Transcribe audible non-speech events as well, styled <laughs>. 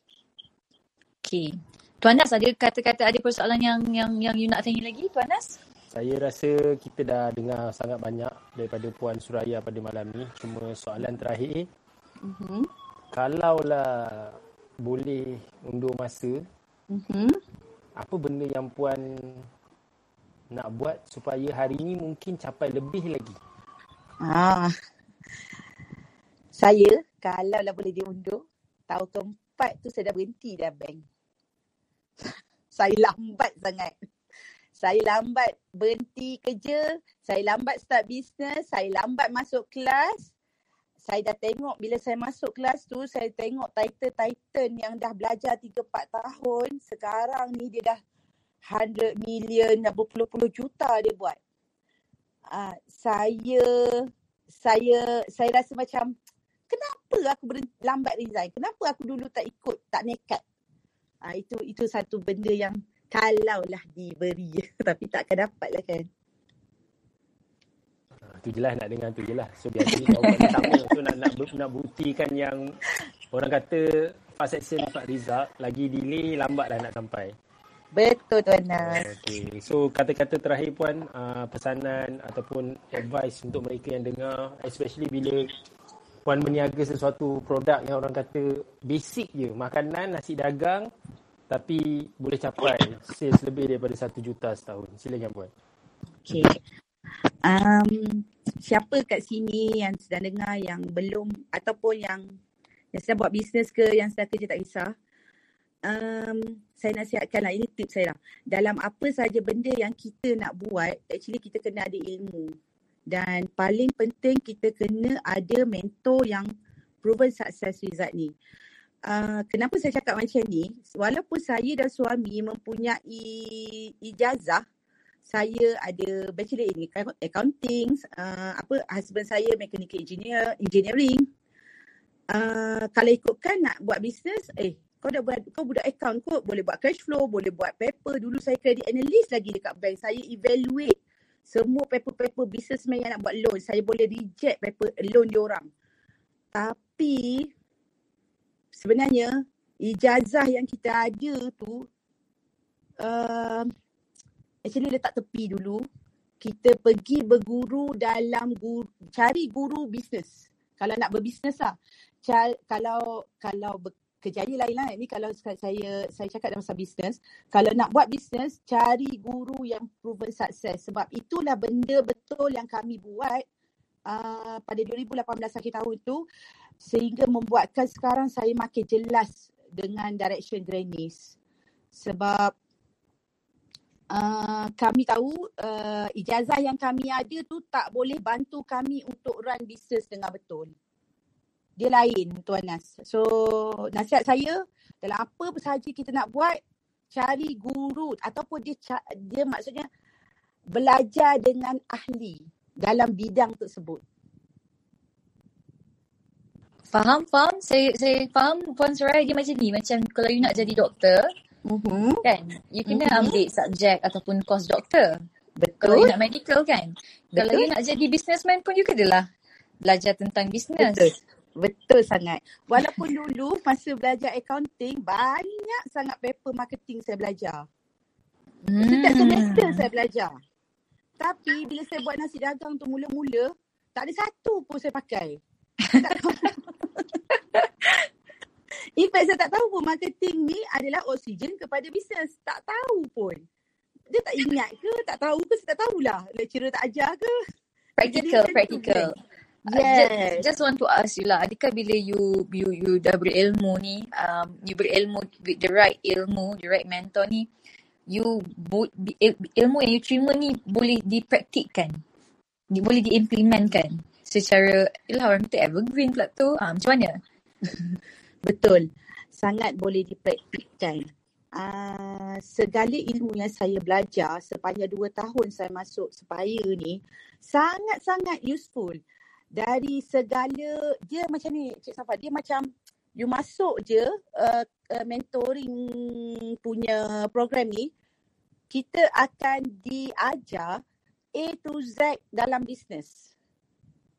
Okay. Tuan Nas ada kata-kata ada persoalan yang yang yang you nak tanya lagi Tuan Nas? Saya rasa kita dah dengar sangat banyak daripada Puan Suraya pada malam ni. Cuma soalan terakhir, Mm-hmm. kalaulah boleh undur masa, Mm-hmm. apa benda yang Puan nak buat supaya hari ni mungkin capai lebih lagi? Ah. Saya kalau lah boleh diundur, tahun keempat tu saya dah berhenti dah bank. <laughs> saya lambat sangat. Saya lambat berhenti kerja, saya lambat start bisnes, saya lambat masuk kelas. Saya dah tengok bila saya masuk kelas tu, saya tengok titan-titan yang dah belajar 3-4 tahun. Sekarang ni dia dah 100 million, dah berpuluh-puluh juta dia buat. Uh, saya saya saya rasa macam kenapa aku berhenti, lambat resign? Kenapa aku dulu tak ikut, tak nekat? Uh, itu itu satu benda yang kalaulah diberi <laughs> tapi tak akan dapat lah kan. Ah, tu je lah nak dengar tu je lah. So biasanya <laughs> jawapan sama. So nak, nak, nak buktikan yang orang kata fast action dapat result, lagi delay lambat lah nak sampai. Betul Tuan Nas. Okay. So kata-kata terakhir Puan, uh, pesanan ataupun advice untuk mereka yang dengar, especially bila Puan meniaga sesuatu produk yang orang kata basic je, makanan, nasi dagang, tapi boleh capai sales lebih daripada satu juta setahun. Silakan Puan. Okay. Um, siapa kat sini yang sedang dengar yang belum ataupun yang yang sedang buat bisnes ke, yang sedang kerja tak kisah, um, saya nasihatkan lah, ini tips saya lah. Dalam apa saja benda yang kita nak buat, actually kita kena ada ilmu. Dan paling penting kita kena ada mentor yang proven success result ni. Uh, kenapa saya cakap macam ni? Walaupun saya dan suami mempunyai ijazah, saya ada bachelor in accounting, uh, apa husband saya mechanical engineer, engineering. Uh, kalau ikutkan nak buat bisnes, eh kau dah buat kau budak account kot boleh buat cash flow boleh buat paper dulu saya credit analyst lagi dekat bank saya evaluate semua paper-paper businessman yang nak buat loan saya boleh reject paper loan dia orang. Tapi sebenarnya ijazah yang kita ada tu uh, actually letak tepi dulu. Kita pergi berguru dalam guru, cari guru bisnes kalau nak berbisnes lah. Kalau kalau kerjaya lain lah. Ini kalau saya saya cakap dalam bisnes, kalau nak buat bisnes, cari guru yang proven sukses. Sebab itulah benda betul yang kami buat uh, pada 2018 akhir tahun tu sehingga membuatkan sekarang saya makin jelas dengan direction Grannies. Sebab uh, kami tahu uh, ijazah yang kami ada tu tak boleh bantu kami untuk run bisnes dengan betul dia lain Tuan Nas. So nasihat saya dalam apa sahaja kita nak buat cari guru ataupun dia dia maksudnya belajar dengan ahli dalam bidang tersebut. Faham, faham. Saya saya faham Puan Surai dia macam ni. Macam kalau you nak jadi doktor, uh-huh. kan? You kena uh-huh. ambil subjek ataupun course doktor. Betul. Kalau you nak medical kan? Betul. Kalau you nak jadi businessman pun you kenalah belajar tentang bisnes. Betul. Betul sangat. Walaupun dulu masa belajar accounting, banyak sangat paper marketing saya belajar. Hmm. Setiap semester saya belajar. Tapi bila saya buat nasi dagang tu mula-mula, tak ada satu pun saya pakai. <laughs> In fact, saya tak tahu pun marketing ni adalah oksigen kepada bisnes. Tak tahu pun. Dia tak ingat ke, tak tahu ke, saya tak tahulah. Lecturer tak ajar ke. Practical, practical. Tu, Yes. Just, just want to ask you lah, adakah bila you you you dah berilmu ni, um, you berilmu with the right ilmu, the right mentor ni, you ilmu yang you terima ni boleh dipraktikkan, di, boleh diimplementkan secara, ialah orang kata evergreen pula tu, uh, macam mana? <laughs> Betul, sangat boleh dipraktikkan. Uh, segala ilmu yang saya belajar sepanjang dua tahun saya masuk sepaya ni sangat-sangat useful dari segala dia macam ni Cik Safa dia macam you masuk je uh, uh, mentoring punya program ni kita akan diajar A to Z dalam bisnes.